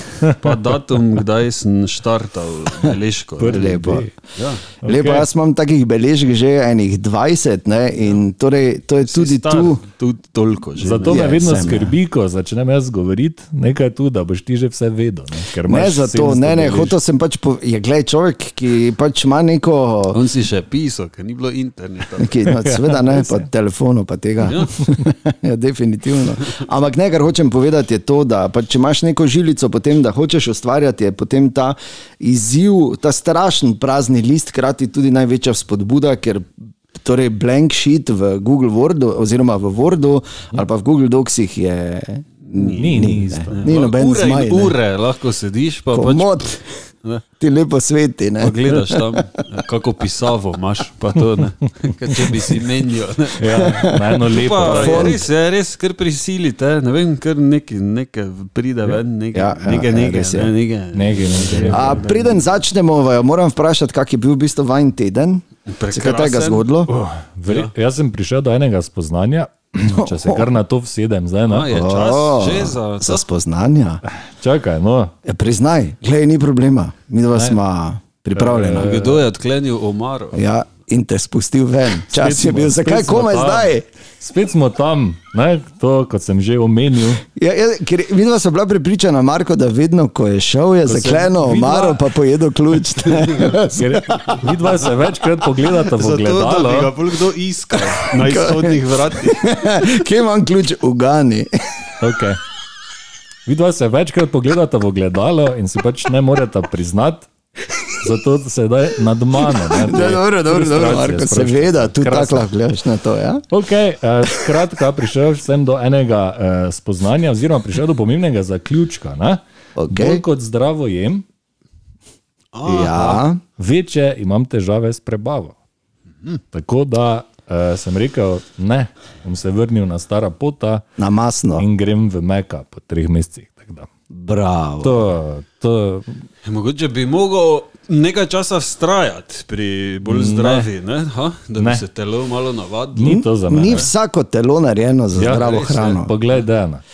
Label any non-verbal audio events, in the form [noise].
pa [laughs] datum, kdaj sem štartal, beležko. ne. Lepo. Ja. Okay. Lepo, jaz imam takih beležk že enih 20, ne, in torej, to je Si tudi star, tu. Tudi toliko že. Zato Je, me vedno sem, ja. skrbi, ko začnem jaz govoriti nekaj tu, da boš ti že vse vedel. Ne, Ker Ne, imaš zato 700 ne, ne, beležk. hotel sem pač povedati, je gled človek, ki pač ima neko. On si še pisal, ker ni bilo interneta. Ki, [laughs] no, seveda ne, pa telefonu, pa tega. [laughs] ja, definitivno. Ampak ne, kar hočem povedati, je to, da pa, če imaš neko žilico, potem da hočeš ustvarjati, je potem ta izziv, ta strašen prazni list, hkrati tudi največja spodbuda, ker. Torej, blank sheet v Google Wordu, oziroma v Wordu ali pa v Google Docsih je. Ni, ni isto. Ni noben ure, in zmaj. ne. ure lahko sediš, pa pač Komod, ti lepo sveti. Ne? pa gledaš tam, kako pisavo imaš. pa To, ne. Ker če bi si menil. ne. Ja, na [laughs] eno lepo. E, Pa, ja. je res je, res kar prisilite, ne vem, kar nekaj, nekaj pride ven, nekaj, Ja, ja, ja, ja, nekaj, ja, nekaj, res je. ne, nekaj. Nekaj, nekaj. Ja, A, preden začnemo, vaju, moram vprašati, kak je bil v bistvu vajen teden. Se kaj tega Prekrasen. zgodilo? Oh, Vre, Ja. jaz sem prišel do enega spoznanja, [clears throat] če se kar na to vsedem, zdaj No, je ne. čas O, že za za spoznanja. Čakaj, no. Ja, Eh. priznaj, glej, ni problema, mi dva smo pripravljena. ja. Kdo je odklenil omaro? Ja, in te spustil ven. Čas je bil, zakaj komaj zdaj? Spet smo tam, ne? to, kot sem že [laughs] omenil. Ja, ja, ker vidno sem bila pripričana, Marko, da vedno, ko je šel, je sem zaklenil vidva- omaro, pa pojedel [laughs] ključ. ne. Ker vidva se večkrat pogledata v Zato, da bi ga ogledalo. bolj kdo [laughs] iskal na izhodnih vratih. Kje imam ključ? Ugani. Okay. Vidva se večkrat pogledata v ogledalo in si pač ne moreta priznati. Zato se zdaj nad mano. [laughs] Ne, Da, te Ja, dobro, dobro, dobro, frustracije Marko, sprošča. seveda, tudi Krasno. tako lahko gledaš na to. Ja? Okay, eh, skratka, prišel sem do enega eh, spoznanja, oziroma prišel do pomembnega zaključka. ne. Okej. Bolj kot zdravo jem, Ja. večje imam težave s prebavo. Mhm. Tako da eh, sem rekel, ne, bom se vrnil na stara pota Na masno. in grem v Meka po treh mesecih. tako da. Bravo. To, to, Ja, Mogoče bi mogel nekaj časa vztrajati pri bolj zdravi, ne? Ha? da bi Ne. ne. se telo malo navadilo. ni to za me. Ni vsako telo narejeno za Ja, ja, zdravo res je. hrano. Poglej, Dana.